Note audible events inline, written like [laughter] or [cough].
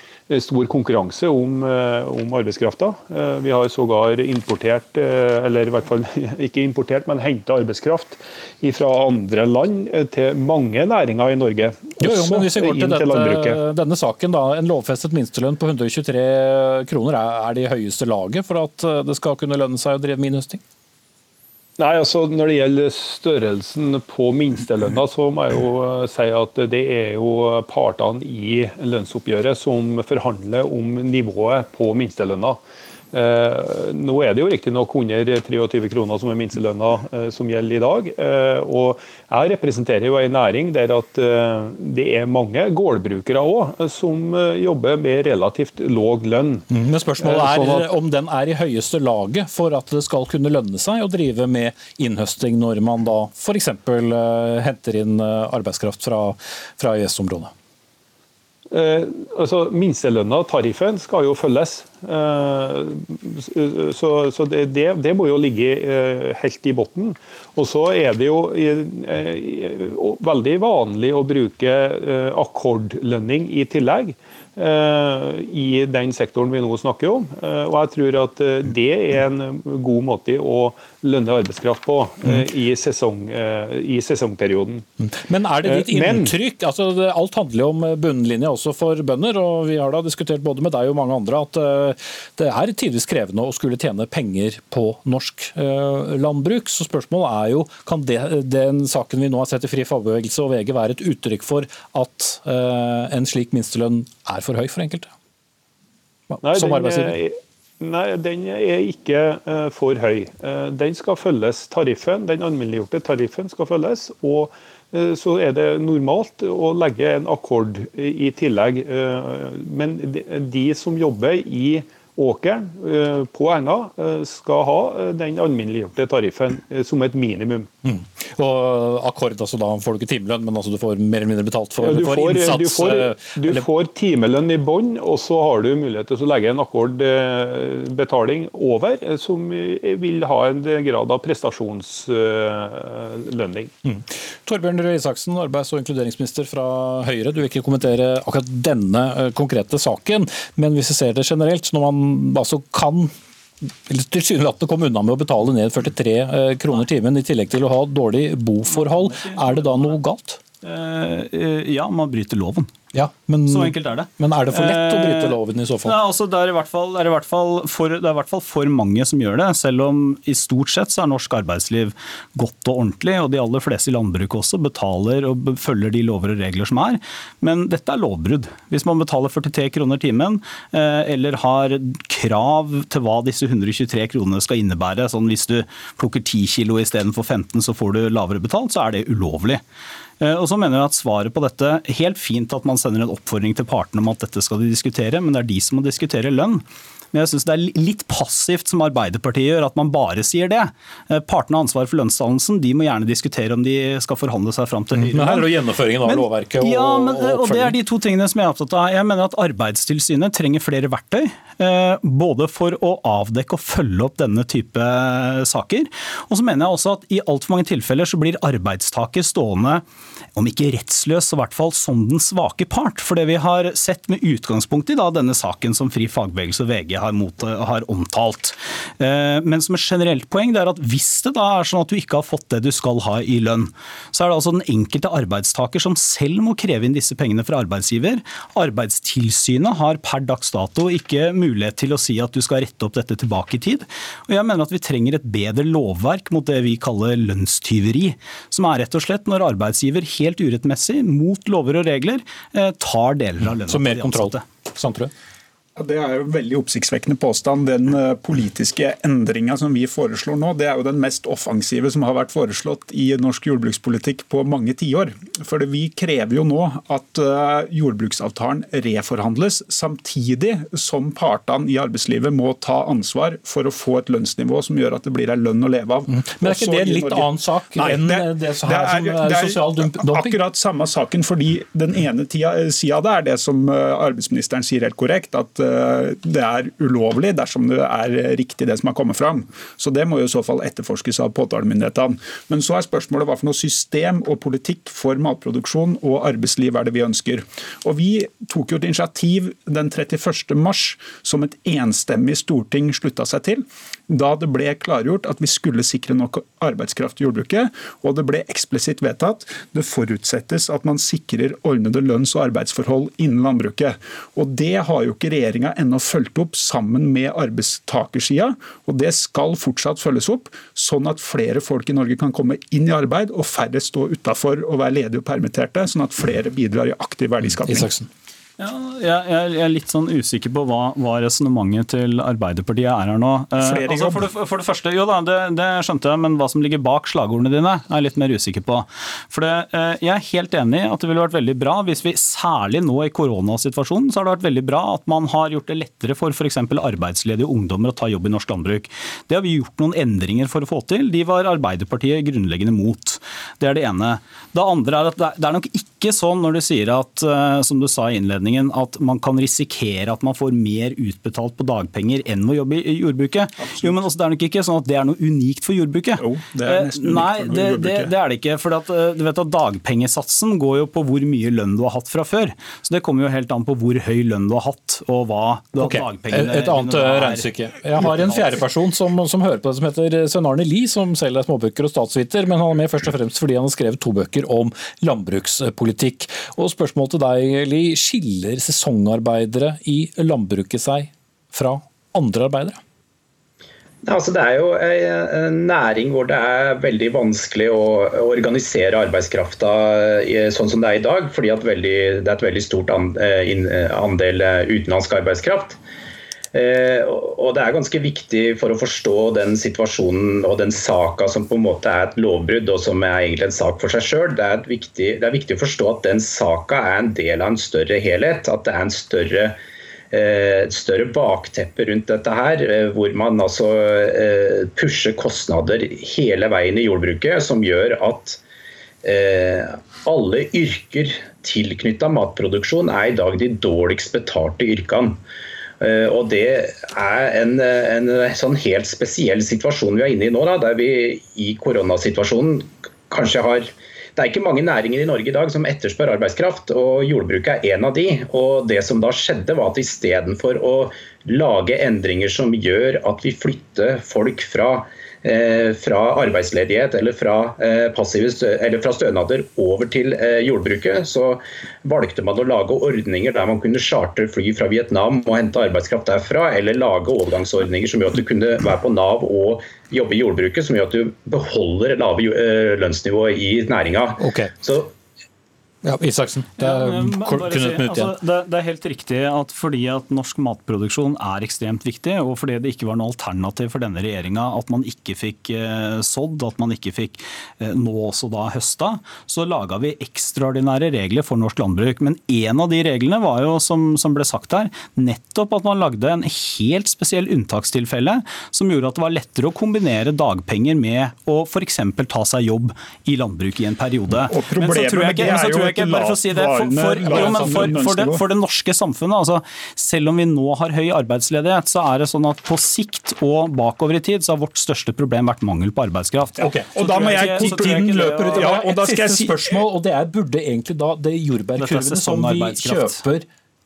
stor konkurranse om, eh, om arbeidskrafta. Eh, vi har sågar importert, eh, eller i hvert fall [laughs] ikke importert, men henta arbeidskraft fra andre land til mange næringer i Norge. Jo, jo, men hvis vi går til, dette, denne saken, da, En lovfestet minstelønn på 123 kroner, er det i høyeste laget for at det skal kunne lønne seg å drive med innhøsting? Nei, altså Når det gjelder størrelsen på minstelønna, så må jeg jo eh, si at det er jo partene i lønnsoppgjøret som forhandler om nivået på minstelønna. Eh, nå er det jo riktignok under 23 kroner som er minstelønna eh, som gjelder i dag. Eh, og jeg representerer jo en næring der at det er mange gårdbrukere òg som jobber med relativt låg lønn. Mm, men spørsmålet er sånn om den er i høyeste laget for at det skal kunne lønne seg å drive med innhøsting når man da f.eks. henter inn arbeidskraft fra, fra EØS-området? Eh, altså Minstelønna, tariffen, skal jo følges. Eh, så, så det, det, må jo ligge eh, helt i bunnen. Og så er det jo eh, veldig vanlig å bruke eh, akkordlønning i tillegg. I den sektoren vi nå snakker om. Og jeg tror at det er en god måte å lønne arbeidskraft på mm. i, sesong, i, sesongperioden. Mm. Men er det ditt inntrykk altså Alt handler jo om bunnlinje også for bønder. og Vi har da diskutert både med deg og mange andre at det er tidvis krevende å skulle tjene penger på norsk landbruk. Så spørsmålet er jo kan det, den saken vi nå har sett i Fri fagbevegelse og VG være et uttrykk for at en slik minstelønn er for høy for enkelte? Som arbeidsgiver? Nei, den er ikke uh, for høy. Uh, den skal følges tariffen, Den alminneliggjorte tariffen skal følges. og uh, så er det normalt å legge en akkord i, tillegg. Men de, som jobber i åkeren eh, på Erna, eh, skal ha eh, den alminneliggjorte tariffen som et minimum. Mm. Og akkord, altså da får du ikke timelønn, men altså du får mer eller mindre betalt for, ja, du får, innsats? Du får, du får timelønn i bånn, og så har du mulighet til å legge en akkordbetaling over, som vil ha en grad av prestasjonslønning. Mm. Torbjørn Røe Isaksen, arbeids- og inkluderingsminister fra Høyre. Du vil ikke kommentere akkurat denne konkrete saken, men hvis vi ser det generelt, når man altså kan tilsynelatende kom unna med å betale ned 43 eh, kroner timen, i tillegg til å ha dårlig boforhold. Er det da noe galt? Eh, eh, ja, man bryter loven. Ja, men, så enkelt er det. Men er det for lett å bryte loven i så fall? Ja, altså det, er i hvert fall, er i hvert fall for, det er i hvert fall for mange som gjør det. Selv om i stort sett så er norsk arbeidsliv godt og ordentlig, og de aller fleste i landbruket også betaler og følger de lover og regler som er. Men dette er lovbrudd. Hvis man betaler 43 kroner timen, eller har krav til hva disse 123 kronene skal innebære, sånn hvis du plukker 10 kilo istedenfor 15, så får du lavere betalt, så er det ulovlig. Eh, og så mener jeg at svaret på dette, Helt fint at man sender en oppfordring til partene om at dette skal de diskutere, men det er de som må diskutere lønn. Men jeg syns det er litt passivt som Arbeiderpartiet gjør, at man bare sier det. Eh, partene har ansvaret for lønnsdannelsen. De må gjerne diskutere om de skal forhandle seg fram til høyere. Men her er det gjennomføringen av men, lovverket og, ja, men, og, og det er de to tingene som jeg er opptatt av. Jeg mener at Arbeidstilsynet trenger flere verktøy. Både for å avdekke og følge opp denne type saker. Og så mener jeg også at i altfor mange tilfeller så blir arbeidstaker stående, om ikke rettsløs, så i hvert fall som den svake part. For det vi har sett med utgangspunkt i da, denne saken som Fri fagbevegelse og VG har, mot, har omtalt. Men som et generelt poeng det er at hvis det da er sånn at du ikke har fått det du skal ha i lønn, så er det altså den enkelte arbeidstaker som selv må kreve inn disse pengene fra arbeidsgiver. Arbeidstilsynet har per dags dato ikke mulighet til å si at du skal rette opp dette tilbake i tid. Og jeg mener at vi trenger et bedre lovverk mot det vi kaller lønnstyveri. Som er rett og slett når arbeidsgiver helt urettmessig, mot lover og regler, eh, tar deler av lønna Så mer kontroll. Sandtrø? Det er jo veldig oppsiktsvekkende påstand. Den eh, politiske endringa som vi foreslår nå, det er jo den mest offensive som har vært foreslått i norsk jordbrukspolitikk på mange tiår. For vi krever jo nå at eh, jordbruksavtalen reforhandles, samtidig som partene i arbeidslivet må ta ansvar for å få et lønnsnivå som gjør at det blir en lønn å leve av. Mm. Men er ikke det en litt annen sak Nei, enn det, det, som er, er, er sosial dumping? Akkurat samme saken, fordi den ene sida av det er det som eh, arbeidsministeren sier helt korrekt, at Eh, det er ulovlig dersom det er riktig det som har kommet fram. Så Det må jo i så fall etterforskes av påtalemyndighetene. Men så er spørsmålet hva for noe system og politikk for matproduksjon og arbeidsliv er det vi ønsker. Og Vi tok jo et initiativ den 31. mars som et enstemmig storting slutta seg til, da det ble klargjort at vi skulle sikre nok arbeidskraft i jordbruket. Og det ble eksplisitt vedtatt det forutsettes at man sikrer ordnede lønns- og arbeidsforhold innen landbruket. Og Det har jo ikke regjeringa ennå fulgt opp sammen med arbeidstakersida. Og det skal fortsatt følges opp, sånn at flere folk i Norge kan komme inn i arbeid og færre stå utafor og være ledige og permitterte, sånn at flere bidrar i aktiv verdiskaping. Ja, jeg, er litt sånn usikker på hva, hva resonnementet til Arbeiderpartiet er her nå. Eh, altså for, det, for, det, første, jo da, det, det, skjønte jeg, men hva som ligger bak slagordene dine, er jeg litt mer usikker på. For det, eh, Jeg er helt enig i at det ville vært veldig bra hvis vi, særlig nå i koronasituasjonen, så har det vært veldig bra at man har gjort det lettere for f.eks. arbeidsledige ungdommer å ta jobb i norsk landbruk. Det har vi gjort noen endringer for å få til. De var Arbeiderpartiet grunnleggende mot. Det er det ene. Det andre er at det er nok ikke sånn når du sier at, eh, som du sa i innledningen, innledningen at man kan risikere at man får mer utbetalt på dagpenger enn å jobbe i jordbruket. Absolutt. Jo, men også, Det er nok ikke sånn at det er noe unikt for jordbruket. Jo, det er nesten unikt Nei, for det, jordbruket. Det, det, er det ikke. for at, eh, du vet at Dagpengesatsen går jo på hvor mye lønn du har hatt fra før. Så Det kommer jo helt an på hvor høy lønn du har hatt og hva du okay. har dagpengene Et annet eh, regnestykke. Jeg har en fjerdeperson som, som hører på det, som heter Svein Arne Lie, som selv er småbøker og statsviter, men han er med først og fremst fordi han har skrevet to bøker om landbrukspolitikk. Og Spørsmålet til deg, Lie, skiller sesongarbeid sesongarbeidere i landbruket seg fra andre arbeidere? Altså, det er jo en næring hvor det er veldig vanskelig å organisere arbeidskrafta sånn som det er i dag, fordi veldig, det er et veldig stort eh, andel eh, utenlandsk arbeidskraft. Eh, og Det er ganske viktig for å forstå den situasjonen og den saka som på en måte er et lovbrudd, og som er egentlig en sak for seg sjøl. Det, det, er viktig å forstå at den saka er en del av en større helhet. At det er en større, eh, et større bakteppe rundt dette her, eh, hvor man altså pusher kostnader hele veien i jordbruket, som gjør at alle yrker tilknytta matproduksjon er i dag de dårligst betalte yrkene. Eh, og Det er en, en, sånn helt spesiell situasjon vi er inne i nå, da, der vi i koronasituasjonen kanskje har det er ikke mange næringer i Norge i dag som etterspør arbeidskraft, og jordbruket er en av de. Og det som da skjedde var at Istedenfor å lage endringer som gjør at vi flytter folk fra Eh, fra arbeidsledighet eller fra, eh, passive, eller fra stønader over til eh, jordbruket, så valgte man å lage ordninger der man kunne chartre fly fra Vietnam og hente arbeidskraft derfra, eller lage overgangsordninger som gjør at du kunne være på Nav og jobbe i jordbruket, som gjør at du beholder lave lønnsnivå i næringa. Okay. Så ja, Isaksen, det er, ja, kun si, altså, det, det, er helt riktig at fordi at norsk matproduksjon er ekstremt viktig, og fordi det ikke var noe alternativ for denne regjeringa at man ikke fikk eh, sådd, at man ikke fikk eh, nå også da høsta, så laga vi ekstraordinære regler for norsk landbruk. Men en av de reglene var jo, som, som ble sagt her, nettopp at man lagde en helt spesiell unntakstilfelle som gjorde at det var lettere å kombinere dagpenger med å f.eks. ta seg jobb i landbruket i en periode. Og problemet med det er jo ikke, bare for å si det, for, for, jo, men for, for, det, for det norske samfunnet, altså, selv om vi nå har høy arbeidsledighet, så er det sånn at på sikt og bakover i tid så har vårt største problem vært mangel på arbeidskraft. Okay. Og da må jeg, jeg tiden løper ut. Ja, og da skal jeg si spørsmål, og det er burde egentlig da det jordbærkurvene som vi kjøper